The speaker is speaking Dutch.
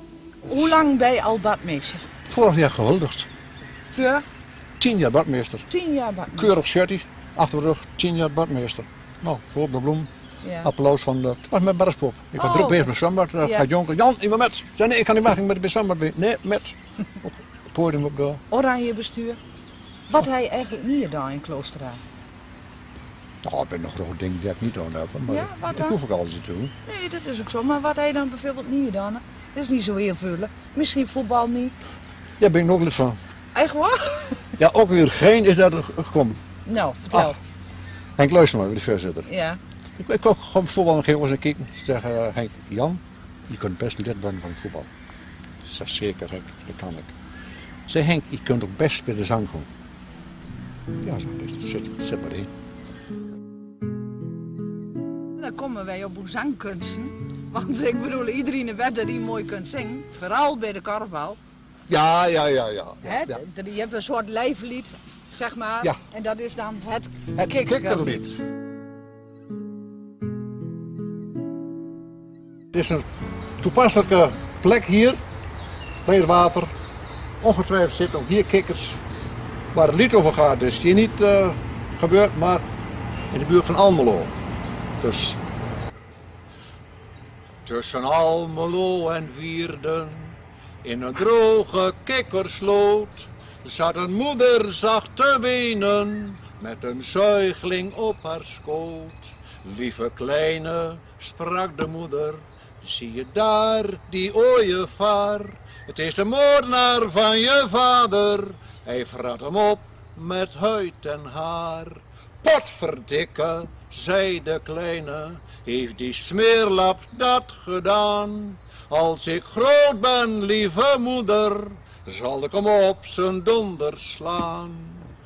lang ben je al badmeester? Vorig jaar gehuldigd. Voor Tien jaar badmeester. tien jaar badmeester. Keurig shirty, achter de rug, tien jaar badmeester. Nou, voor de bloem. Ja. Applaus van de... Het was met Barspop. Ik was Oh, druk bezig met zwembad. Daar Ja. gaat Jonker, Jan, ik ben met. Zei, nee, ik kan niet wachten, ben bij zwembad. Nee, met. Op het podium op de... Oranje bestuur. Wat hij eigenlijk niet gedaan in Kloosteraan. Nou, ik ben nog groot ding die ik niet aan heb. Maar Ja, wat dat dan? hoef ik alles niet te doen. Nee, dat is ook zo. Maar wat hij dan bijvoorbeeld niet heeft, dat is niet zo heel veel. Misschien voetbal niet. Daar ben ik nog lid van. Echt waar? Ja, ook weer geen is daar gekomen. Nou, vertel. Ach. Henk, luister maar, de voorzitter. Ja. Ik, ik wil gewoon voetbal nog eens kijken. Ik zeg, eh, Henk, Jan, je kunt best lid worden van het voetbal. Zeg, zeker, Henk, dat kan ik. Zeg Henk, je kunt ook best bij de zang gaan. Ja, dus, zit, zit maar in. Dan komen wij op zangkunsten. Want ik bedoel, iedereen weet dat hij mooi kunt zingen. Vooral bij de karnaval. Ja, ja, ja, ja. Hè? ja. Je hebt een soort lijflied, zeg maar. Ja. En dat is dan het, Het kikkerlied. Het is een toepasselijke plek hier, bij het water. Ongetwijfeld zitten ook hier kikkers. Waar het lied over gaat is hier niet eh, gebeurd, maar in de buurt van Almelo. Dus tussen Almelo en Wierden, in een droge kikkersloot, zat een moeder zacht te wenen, met een zuigeling op haar schoot. Lieve kleine, sprak de moeder, zie je daar die ooievaar? Het is de moordenaar van je vader, hij vrat hem op met huid en haar. Potverdikke, zei de kleine, heeft die smeerlap dat gedaan? Als ik groot ben, lieve moeder, zal ik hem op zijn donder slaan.